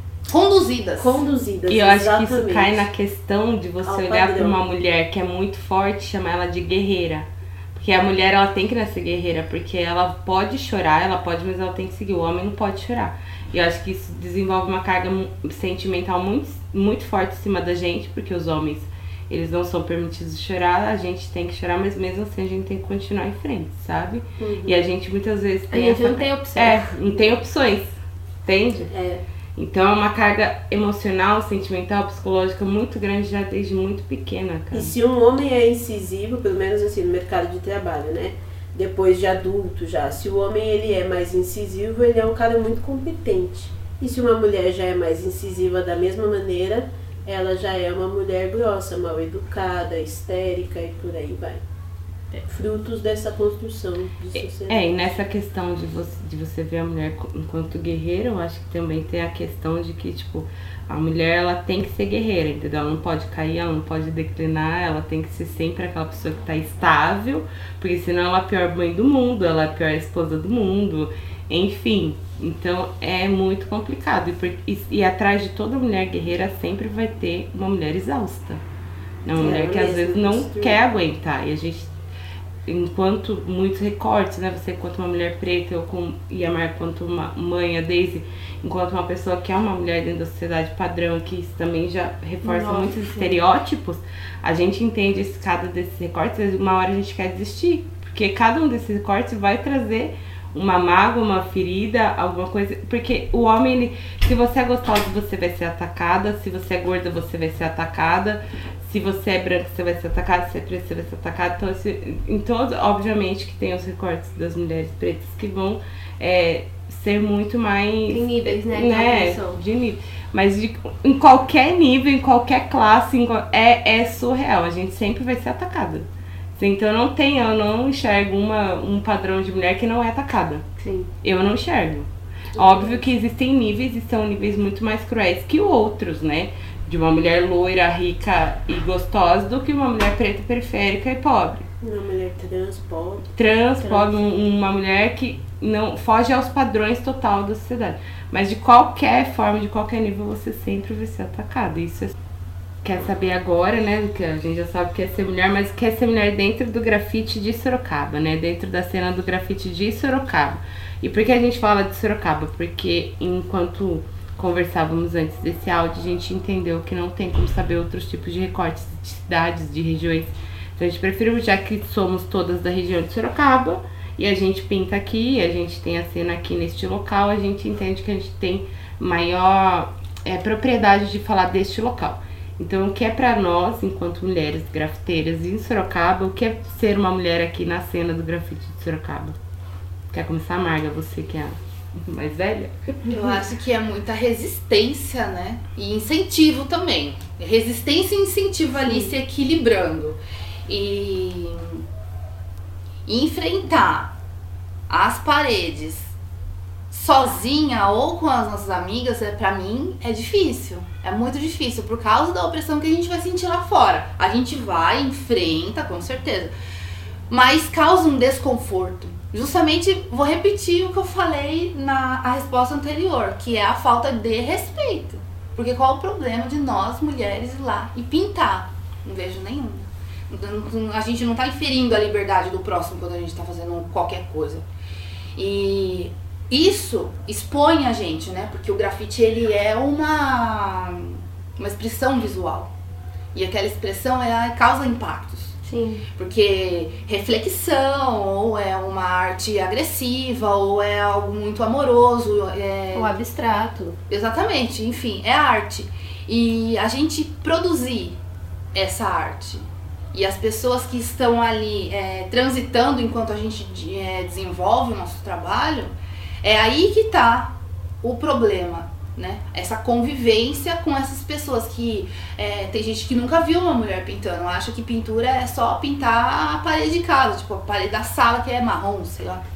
Conduzidas. conduzidas. E eu acho que isso cai na questão de você Ao olhar para uma mulher que é muito forte e chamar ela de guerreira. Porque a mulher ela tem que nascer guerreira, porque ela pode chorar, ela pode, mas ela tem que seguir. O homem não pode chorar. E eu acho que isso desenvolve uma carga sentimental muito, muito forte em cima da gente, porque os homens eles não são permitidos chorar, a gente tem que chorar, mas mesmo assim a gente tem que continuar em frente, sabe? Uhum. E a gente muitas vezes A tem gente essa não tem opção. É, não tem opções. Entende? É, Então é uma carga emocional, sentimental, psicológica muito grande já desde muito pequena, cara. E se um homem é incisivo, pelo menos assim no mercado de trabalho, né? Depois de adulto já, se o homem ele é mais incisivo, ele é um cara muito competente. E se uma mulher já é mais incisiva da mesma maneira, ela já é uma mulher grossa, mal educada, histérica e por aí vai. Frutos dessa construção de É, sociedade. É, e nessa questão de você, de você ver a mulher enquanto guerreira, eu acho que também tem a questão de que, tipo, a mulher ela tem que ser guerreira, entendeu? Ela não pode cair, ela não pode declinar, ela tem que ser sempre aquela pessoa que tá estável, porque senão ela é a pior mãe do mundo, ela é a pior esposa do mundo, enfim. Então é muito complicado. E, por- e, e atrás de toda mulher guerreira sempre vai ter uma mulher exausta. Uma É, mulher que às vezes não quer aguentar. E a gente enquanto muitos recortes, né? Você enquanto uma mulher preta eu com, e a Mar quanto uma mãe, a Daisy, enquanto uma pessoa que é uma mulher dentro da sociedade padrão, que isso também já reforça Nossa, muitos sim. estereótipos, a gente entende esse, cada desses recortes, uma hora a gente quer desistir. Porque cada um desses recortes vai trazer uma mágoa, uma ferida, alguma coisa. Porque o homem, ele, se você é gostosa, você vai ser atacada. Se você é gorda, você vai ser atacada. Se você é branca, você vai ser atacada. Se é preta, você vai ser atacada. Então, esse, em todo, obviamente que tem os recortes das mulheres pretas que vão é, ser muito mais Tem níveis, né? de né, de nível. Mas de, em qualquer nível, em qualquer classe, em é, é surreal. A gente sempre vai ser atacada. Então não tem, eu não enxergo uma, um padrão de mulher que não é atacada. Sim. Eu não enxergo. Óbvio que existem níveis e são níveis muito mais cruéis que outros, né? De uma mulher loira, rica e gostosa do que uma mulher preta, periférica e pobre. Uma mulher trans, pobre. Trans, Trans. pobre, um- uma mulher que não foge aos padrões total da sociedade. Mas de qualquer forma, de qualquer nível, você sempre vai ser atacada. Isso é quer saber agora, né? Que a gente já sabe que é ser mulher, mas quer ser mulher dentro do grafite de Sorocaba, né? Dentro da cena do grafite de Sorocaba. E por que a gente fala de Sorocaba? Porque enquanto conversávamos antes desse áudio, a gente entendeu que não tem como saber outros tipos de recortes de cidades, de regiões. Então a gente preferiu, já que somos todas da região de Sorocaba, e a gente pinta aqui, a gente tem a cena aqui neste local, a gente entende que a gente tem maior é, propriedade de falar deste local. Então, o que é pra nós, enquanto mulheres grafiteiras em Sorocaba, o que é ser uma mulher aqui na cena do grafite de Sorocaba? Quer começar, Marga? Você que é mais velha? Eu acho que é muita resistência, né? E incentivo também. Resistência e incentivo ali se equilibrando. E, e enfrentar as paredes sozinha ou com as nossas amigas, é, pra mim, é difícil. É muito difícil por causa da opressão que a gente vai sentir lá fora. A gente vai, enfrenta, com certeza. Mas causa um desconforto. Justamente vou repetir o que eu falei na a resposta anterior, que é a falta de respeito. Porque qual o problema de nós mulheres ir lá e pintar? Não vejo nenhum. Não- A gente não tá inferindo a liberdade do próximo quando a gente tá fazendo qualquer coisa. E isso expõe a gente, né? Porque o grafite ele é uma uma expressão visual. E aquela expressão ela causa impactos. Sim. Porque reflexão, ou é uma arte agressiva, ou é algo muito amoroso. É... O abstrato. Exatamente, enfim, é arte. E a gente produzir essa arte e as pessoas que estão ali é, transitando enquanto a gente é, desenvolve o nosso trabalho, é aí que tá o problema, né? Essa convivência com essas pessoas que é, tem gente que nunca viu uma mulher pintando, acha que pintura é só pintar a parede de casa, tipo a parede da sala que é marrom, sei lá.